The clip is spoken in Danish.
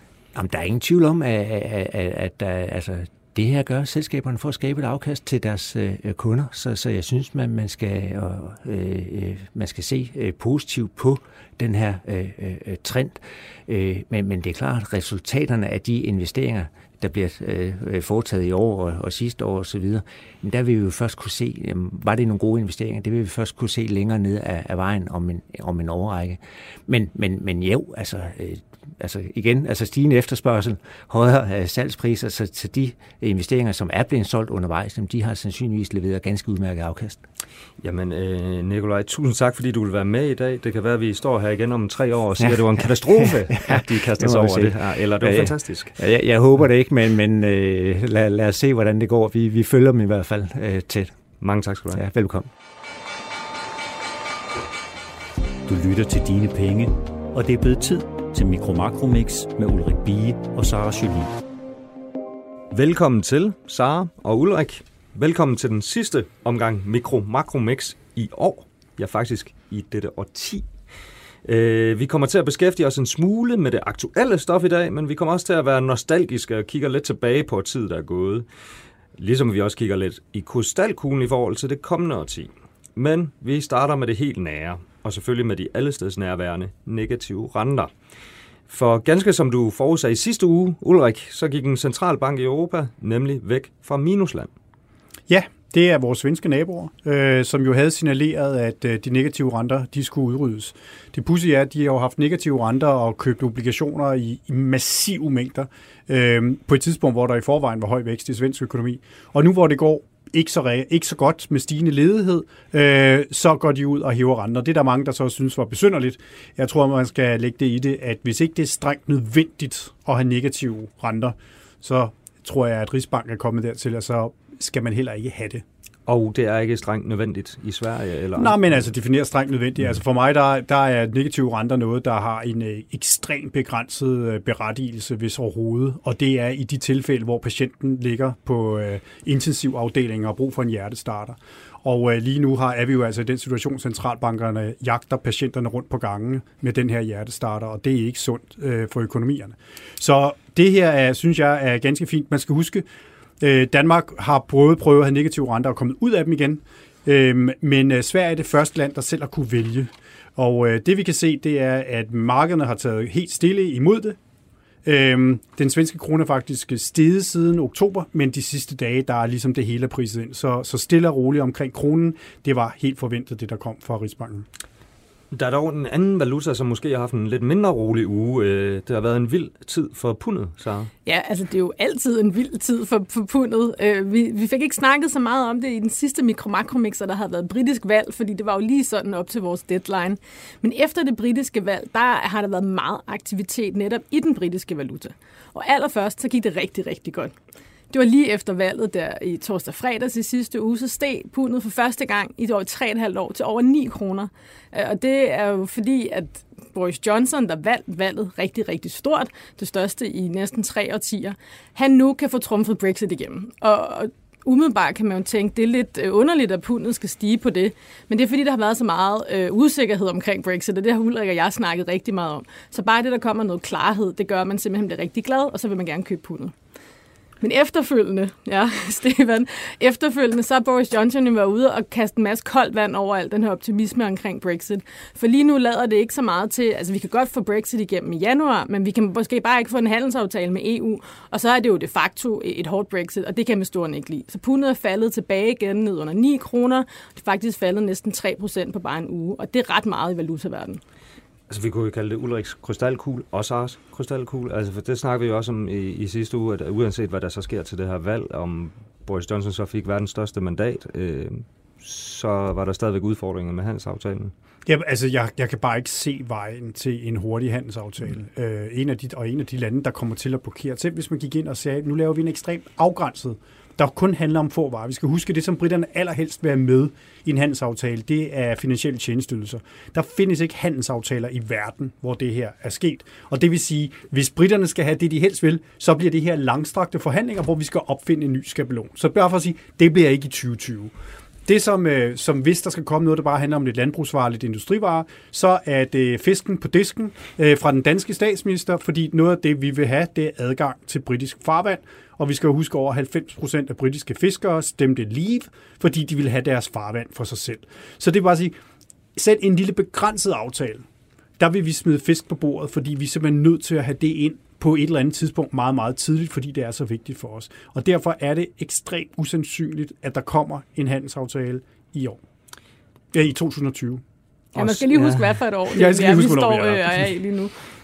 Jamen, der er ingen tvivl om, at, at, at, at at altså, det her gør selskaberne for at skabe et afkast til deres øh, kunder, så, så jeg synes, man, man, skal, øh, øh, man skal se øh, positivt på den her øh, øh, trend. Øh, men, men det er klart, at resultaterne af de investeringer, der bliver øh, foretaget i år og, og sidste år osv., der vil vi jo først kunne se, øh, var det nogle gode investeringer, det vil vi først kunne se længere ned af, af vejen om en, om en overrække. Men, men, men jo, altså, øh, altså igen, altså stigende efterspørgsel, højere øh, salgspriser, så, så de investeringer, som er blevet solgt undervejs, de har sandsynligvis leveret ganske udmærket afkast. Jamen, øh, Nikolaj, tusind tak, fordi du vil være med i dag. Det kan være, at vi står her igen om tre år og siger, ja. at det var en katastrofe, at de kaster sig over det her, eller det var ja, fantastisk. Ja, jeg, jeg håber det ikke, men, men øh, lad, lad os se, hvordan det går. Vi, vi følger dem i hvert fald øh, tæt. Mange tak skal du have. Ja, velkommen. Du lytter til Dine Penge, og det er blevet tid til Mikro Makromix med Ulrik Bie og Sara Jolie. Velkommen til, Sara og Ulrik. Velkommen til den sidste omgang Mikro Makromix i år. Ja, faktisk i dette årti. Øh, vi kommer til at beskæftige os en smule med det aktuelle stof i dag, men vi kommer også til at være nostalgiske og kigger lidt tilbage på tid, der er gået. Ligesom vi også kigger lidt i krystalkuglen i forhold til det kommende årti. Men vi starter med det helt nære, og selvfølgelig med de allesteds nærværende negative renter. For ganske som du forudsagde i sidste uge, Ulrik, så gik en centralbank i Europa nemlig væk fra minusland. Ja, det er vores svenske naboer, øh, som jo havde signaleret, at øh, de negative renter de skulle udryddes. Det pudsige er, at de har jo haft negative renter og købt obligationer i, i massive mængder øh, på et tidspunkt, hvor der i forvejen var høj vækst i svensk økonomi. Og nu hvor det går ikke så, ikke så godt med stigende ledighed, øh, så går de ud og hæver renter. Det er der mange, der så synes var besynderligt. Jeg tror, man skal lægge det i det, at hvis ikke det er strengt nødvendigt at have negative renter, så tror jeg, at Rigsbanken er kommet dertil, og så skal man heller ikke have det. Og det er ikke strengt nødvendigt i Sverige? Eller? Nej, men altså defineret strengt nødvendigt. Mm. Altså for mig, der, der er negative renter noget, der har en øh, ekstremt begrænset øh, berettigelse, hvis overhovedet. Og det er i de tilfælde, hvor patienten ligger på øh, intensivafdelingen og har brug for en hjertestarter. Og øh, lige nu har, er vi jo altså i den situation, centralbankerne jagter patienterne rundt på gangen med den her hjertestarter, og det er ikke sundt øh, for økonomierne. Så det her er, synes jeg er ganske fint. Man skal huske, Øh, Danmark har både prøvet at have negative renter og kommet ud af dem igen, øh, men øh, Sverige er det første land, der selv har kunne vælge. Og øh, det vi kan se, det er, at markederne har taget helt stille imod det. Øhm, den svenske krone er faktisk steget siden oktober, men de sidste dage, der er ligesom det hele priset ind. Så, så stille og roligt omkring kronen, det var helt forventet, det der kom fra Rigsbanken. Der er dog en anden valuta, som måske har haft en lidt mindre rolig uge. Øh, det har været en vild tid for pundet, Sara. Ja, altså det er jo altid en vild tid for, for pundet. Øh, vi, vi fik ikke snakket så meget om det i den sidste mikromakromixer, der havde været britisk valg, fordi det var jo lige sådan op til vores deadline. Men efter det britiske valg, der har der været meget aktivitet netop i den britiske valuta. Og allerførst, så gik det rigtig, rigtig godt. Det var lige efter valget der i torsdag fredag i sidste uge, så steg pundet for første gang i over 3,5 år til over 9 kroner. Øh, og det er jo fordi, at Boris Johnson, der vandt valget rigtig, rigtig stort, det største i næsten tre årtier, han nu kan få trumfet Brexit igennem. Og umiddelbart kan man jo tænke, det er lidt øh, underligt, at pundet skal stige på det. Men det er fordi, der har været så meget øh, usikkerhed omkring Brexit, og det har Ulrik og jeg snakket rigtig meget om. Så bare det, der kommer noget klarhed, det gør, at man simpelthen bliver rigtig glad, og så vil man gerne købe pundet. Men efterfølgende, ja, Stefan, efterfølgende, så har Boris Johnson jo været ude og kaste en masse koldt vand over al den her optimisme omkring Brexit. For lige nu lader det ikke så meget til, altså vi kan godt få Brexit igennem i januar, men vi kan måske bare ikke få en handelsaftale med EU, og så er det jo de facto et hårdt Brexit, og det kan man stor ikke lide. Så pundet er faldet tilbage igen ned under 9 kroner, det er faktisk faldet næsten 3 procent på bare en uge, og det er ret meget i valutaverdenen. Altså, vi kunne jo kalde det Ulriks krystalkugle og Sars krystalkugle. Altså, for det snakker vi jo også om i, i sidste uge, at uanset hvad der så sker til det her valg, om Boris Johnson så fik verdens største mandat, øh, så var der stadigvæk udfordringer med handelsaftalen. Ja, altså, jeg, jeg kan bare ikke se vejen til en hurtig handelsaftale. Mm. Øh, en af de, og en af de lande, der kommer til at blokere. Selv hvis man gik ind og sagde, nu laver vi en ekstremt afgrænset der kun handler om få varer. Vi skal huske, at det, som britterne allerhelst vil have med i en handelsaftale, det er finansielle tjenestydelser. Der findes ikke handelsaftaler i verden, hvor det her er sket. Og det vil sige, hvis britterne skal have det, de helst vil, så bliver det her langstrakte forhandlinger, hvor vi skal opfinde en ny skabelon. Så bare for at sige, det bliver ikke i 2020. Det, som, øh, som hvis der skal komme noget, der bare handler om lidt landbrugsvarer, lidt industrivarer, så er det fisken på disken øh, fra den danske statsminister, fordi noget af det, vi vil have, det er adgang til britisk farvand, og vi skal jo huske, at over 90 procent af britiske fiskere stemte leave, fordi de ville have deres farvand for sig selv. Så det er bare at sige, selv en lille begrænset aftale, der vil vi smide fisk på bordet, fordi vi er simpelthen nødt til at have det ind på et eller andet tidspunkt meget, meget tidligt, fordi det er så vigtigt for os. Og derfor er det ekstremt usandsynligt, at der kommer en handelsaftale i år. Ja, i 2020. Ja, man skal lige huske, ja. hvad for et år det ja, skal er, huske, vi står øh, er i lige nu.